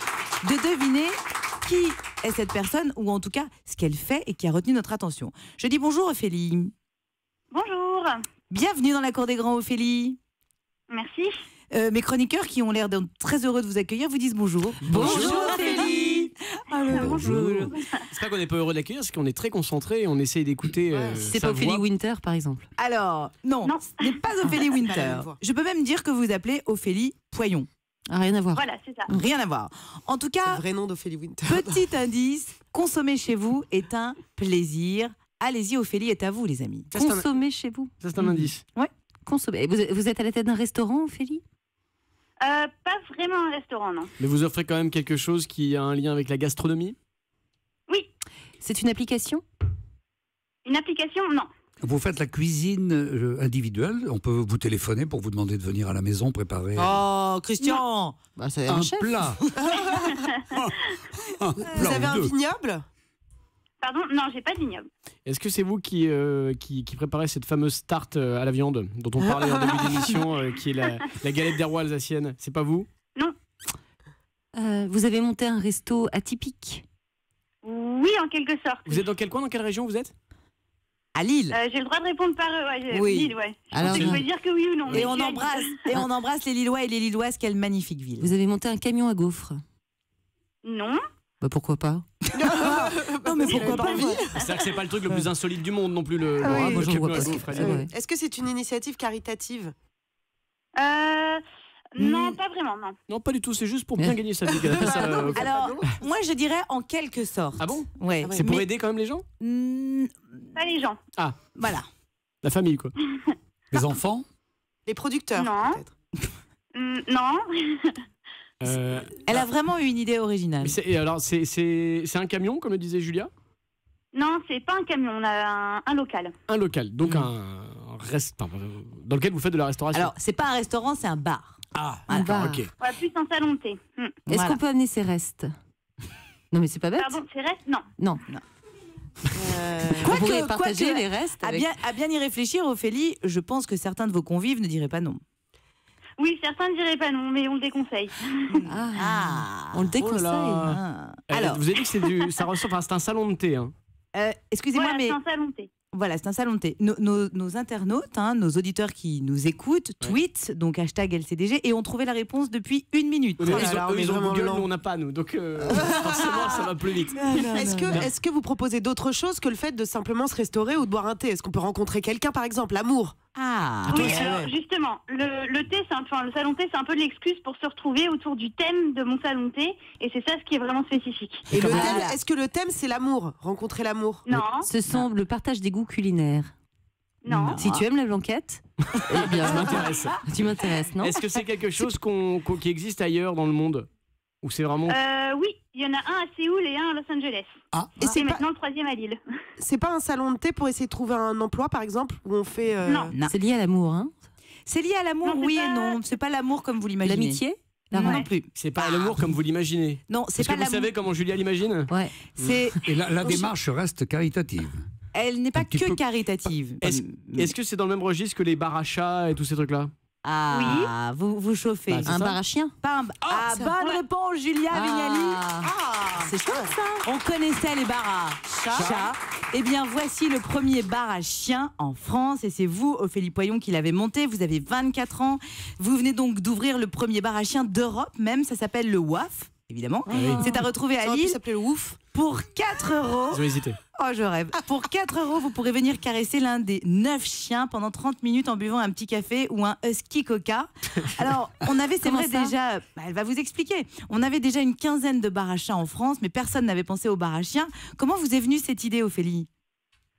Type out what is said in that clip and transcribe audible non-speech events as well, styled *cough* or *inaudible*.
De deviner qui est cette personne, ou en tout cas ce qu'elle fait et qui a retenu notre attention. Je dis bonjour Ophélie. Bonjour. Bienvenue dans la Cour des Grands Ophélie. Merci. Euh, mes chroniqueurs qui ont l'air d'être très heureux de vous accueillir vous disent bonjour. Bonjour, Ophélie. Alors, Bonjour. C'est pas qu'on n'est pas heureux de l'accueillir, c'est qu'on est très concentré et on essaye d'écouter. euh, C'est pas Ophélie voix. Winter, par exemple. Alors, non, Non. ce n'est pas Ophélie la Winter. Je peux même dire que vous appelez Ophélie Poyon. Ah, rien à voir. Voilà, c'est ça. Rien à voir. En tout C'est cas, le vrai nom d'Ophélie Winter. petit *laughs* indice, consommer chez vous est un plaisir. Allez-y, Ophélie est à vous, les amis. Ça, c'est un- Consommer chez vous. ça, c'est un indice. Consommer. Vous, vous êtes à la tête d'un restaurant, Ophélie? Euh, pas vraiment un restaurant, non. Mais vous offrez quand même quelque chose qui a un lien avec la gastronomie? Oui, C'est une application? Une application, non. Vous faites la cuisine euh, individuelle. On peut vous téléphoner pour vous demander de venir à la maison préparer Oh, Christian bah, un, un chef. plat. *laughs* *laughs* Un Vous plat avez un vignoble? Pardon, non, j'ai pas de vignoble. Est-ce que c'est vous qui, euh, qui, qui préparez cette fameuse tarte euh, à la viande dont on parlait en début *laughs* d'émission, euh, qui est la, la galette des rois alsacienne? C'est pas vous? Euh, vous avez monté un resto atypique? Oui, en quelque sorte. Vous êtes dans quel coin Dans quelle région vous êtes? À Lille. Euh, j'ai le droit de répondre par euh, ouais, Oui. Lille, ouais. Je Alors, pensais que non. vous pouvez dire que oui ou non. mais Et on je embrasse, et on embrasse les Lillois et les Lilloises. Quelle magnifique ville. Vous avez monté un camion à gaufres. Non. Bah, pourquoi pas? Non, *laughs* *laughs* mais Vous avez pourquoi pas C'est-à-dire que c'est pas le truc le plus insolite du monde non plus. Le, Ah. Est-ce que c'est une initiative caritative Euh, non, Hmm. pas vraiment, non. Non, pas du tout, c'est juste pour bien gagner sa vie *laughs* ça. euh, Alors, moi, je dirais en quelque sorte. Ah bon Ouais. Ah C'est pour Mais- aider quand même les gens Hmm, Pas les gens. voilà. La famille, quoi. Les enfants? Les producteurs, Non. peut-être. Hmm, non. *laughs* Euh, Elle a vraiment eu une idée originale. et alors, c'est- un camion, comme le disait Julia? Non, c'est pas un camion, on a un, un local. Un local, donc Mm. un, un rest- enfin, euh, dans lequel vous faites de la restauration. Alors, c'est pas un restaurant, c'est un bar. ah, Un bar. ok. Ouais, plus un salon de thé. Hmm. Est-ce Voilà. qu'on peut amener ses restes? Non, mais c'est pas bête. Pardon, c'est reste Non. Non. Euh, On Quoique- pourrait partager les restes. À bien, à bien y réfléchir, Ophélie, je pense que certains de vos convives ne diraient pas non. Oui, certains ne diraient pas non, mais on le déconseille. *laughs* Ah, on le déconseille. Ah. Euh, Alors, vous avez dit que c'est du, ça ressemble, enfin, c'est un salon de thé. Hein. euh, excusez-moi, Voilà, mais c'est un salon de thé. voilà, c'est un salon de thé. Nos, nos- nos internautes, hein, nos auditeurs qui nous écoutent, tweetent, donc hashtag LCDG, et ont trouvé la réponse depuis une minute. Ils ont, là là, on eux, ils ont Google, nous on n'a pas, nous. Donc euh, *laughs* forcément, ça va plus vite. Est-ce que, est que vous proposez d'autre chose que le fait de simplement se restaurer ou de boire un thé? Est-ce qu'on peut rencontrer quelqu'un, par exemple, l'amour Ah, Oui, alors justement, le, le thé, c'est un, enfin, le salon de thé, c'est un peu l'excuse pour se retrouver autour du thème de mon salon de thé, et c'est ça ce qui est vraiment spécifique. Et le thème, est-ce que le thème c'est l'amour? Rencontrer l'amour? Non, Ce sont le partage des goûts culinaires. non. Non. Si tu aimes la blanquette, *laughs* eh bien, Ça m'intéresse. tu m'intéresses, non? Est-ce que c'est quelque chose qu'on- qu'on- qui existe ailleurs dans le monde? Ou c'est vraiment. Euh, oui, il y en a un à Séoul et un à Los Angeles. Ah, Et c'est pas, maintenant le troisième à Lille. *laughs* c'est pas un salon de thé pour essayer de trouver un emploi, par exemple, où on fait. euh, Non. Non. C'est lié à l'amour, hein C'est lié à l'amour, oui pas- et non. C'est pas l'amour comme vous l'imaginez. L'amitié La Non, rencontre non plus. C'est pas l'amour comme vous l'imaginez. Non, c'est Est-ce que pas vous savez comment Julia l'imagine Ouais. C'est, et la, la démarche reste caritative. elle n'est pas que peu- caritative. Est-ce est-ce que c'est dans le même registre que les chats et tous ces trucs-là? Ah, vous vous chauffez. Bah, Un ça. bar à chien Pas un- ah, c'est- bonne ouais. réponse, Julia Vignali. Ah C'est chouette ça On connaissait les bars à chats. Eh bien, voici le premier bar à chiens en France. Et c'est vous, Ophélie Poyon, qui l'avez monté. Vous avez 24 ans. Vous venez donc d'ouvrir le premier bar à chiens d'Europe même. Ça s'appelle le WAF, évidemment. oui. C'est à retrouver Ça à Lille s'appeler le ouf. Pour 4 euros. Ils ont hésité. Oh, je rêve. Pour 4 euros, vous pourrez venir caresser l'un des 9 chiens pendant 30 minutes en buvant un petit café ou un husky coca. *laughs* Alors, on avait, c'est vrai, déjà. bah, elle va vous expliquer. On avait déjà une quinzaine de bars à chiens en France, mais personne n'avait pensé au bar à chiens. Comment vous est venue cette idée, Ophélie?